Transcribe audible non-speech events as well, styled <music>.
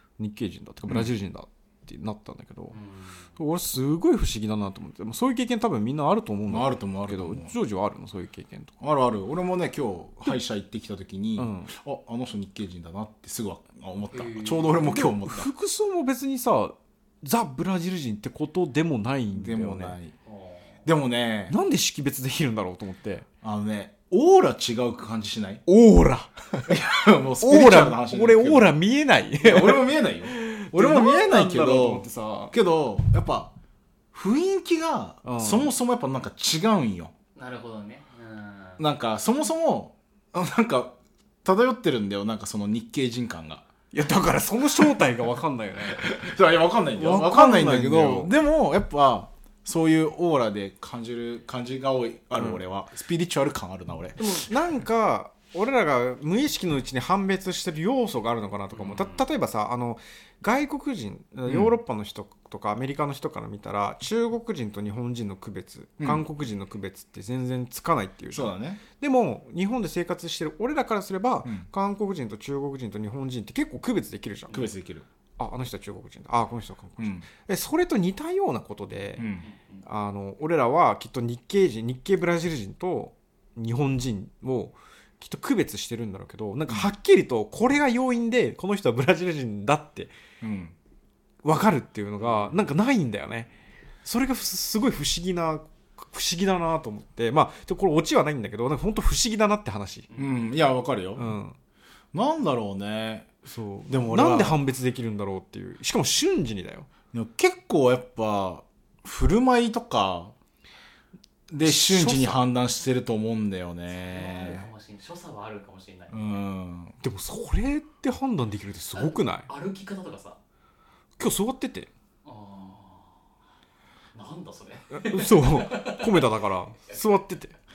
日系人だってかブラジル人だってなったんだけど、俺すごい不思議だなと思ってまあそういう経験多分みんなあると思うんだまああると思うあけるとど思うジョージはあるのそういう経験とか。ああるある俺もね今日歯医者行ってきた時に、うんああの人日系人だなってすぐはあ思った、ちょうど俺も今日思った服装も別にさザ・ブラジル人ってことでもないんだでよもねないでもねなんで識別できるんだろうと思ってあのねオーラ違う感じしない <laughs> オーラもうスオピリーチュアルなラ話にな俺るオけどーラ見えない俺も見え <laughs> ないよ俺も見えないけんだろうと思どってさけどやっぱ雰囲気がうんそもそもやっぱなんか違うんよ、なるほどね。うん。なんかそもそも <laughs> あなんか漂ってるんだよなんかその日系人感が。 <laughs> いやだからその正体が分かんないよねいやいやわかんないんだよわわかかんんなないいんだんだけけどどでもやっぱそういうオーラで感じる感じが多いある、うん俺はスピリチュアル感あるな俺でも <laughs> なんか俺らが無意識のうちに判別してる要素があるのかなとかもた例えばさあの外国人ヨーロッパの人とかアメリカの人から見たら、中国人と日本人の区別うん韓国人の区別って全然つかないっていうじゃんそうだねでも日本で生活してる俺らからすれば、うん韓国人と中国人と日本人って結構区別できるじゃん区別できるああの人は中国人だあこの人は韓う国人、ん、えそれと似たようなことで、うん、あの俺らはきっと日系人日系ブラジル人と日本人をきっと区別してるんだろうけどなんかはっきりとこれが要因でこの人はブラジル人だってうん分かるっていうのがなんかないんだよねそれがふすごい不思議な不思議だなと思ってまあでこれオチはないんだけどなんか本当不思議だなって話うんいやわかるよ、うんなんだろうねそうでも俺はなんで判別できるんだろうっていうしかも瞬時にだよでも結構やっぱ振る舞いとかで瞬時に判断してると思うんだよえね所作はあるかもしれない、うんでもそれって判断できるってすごくない歩き方とかさ今日座っててあーなんだそ <laughs> れそう米田だから座ってて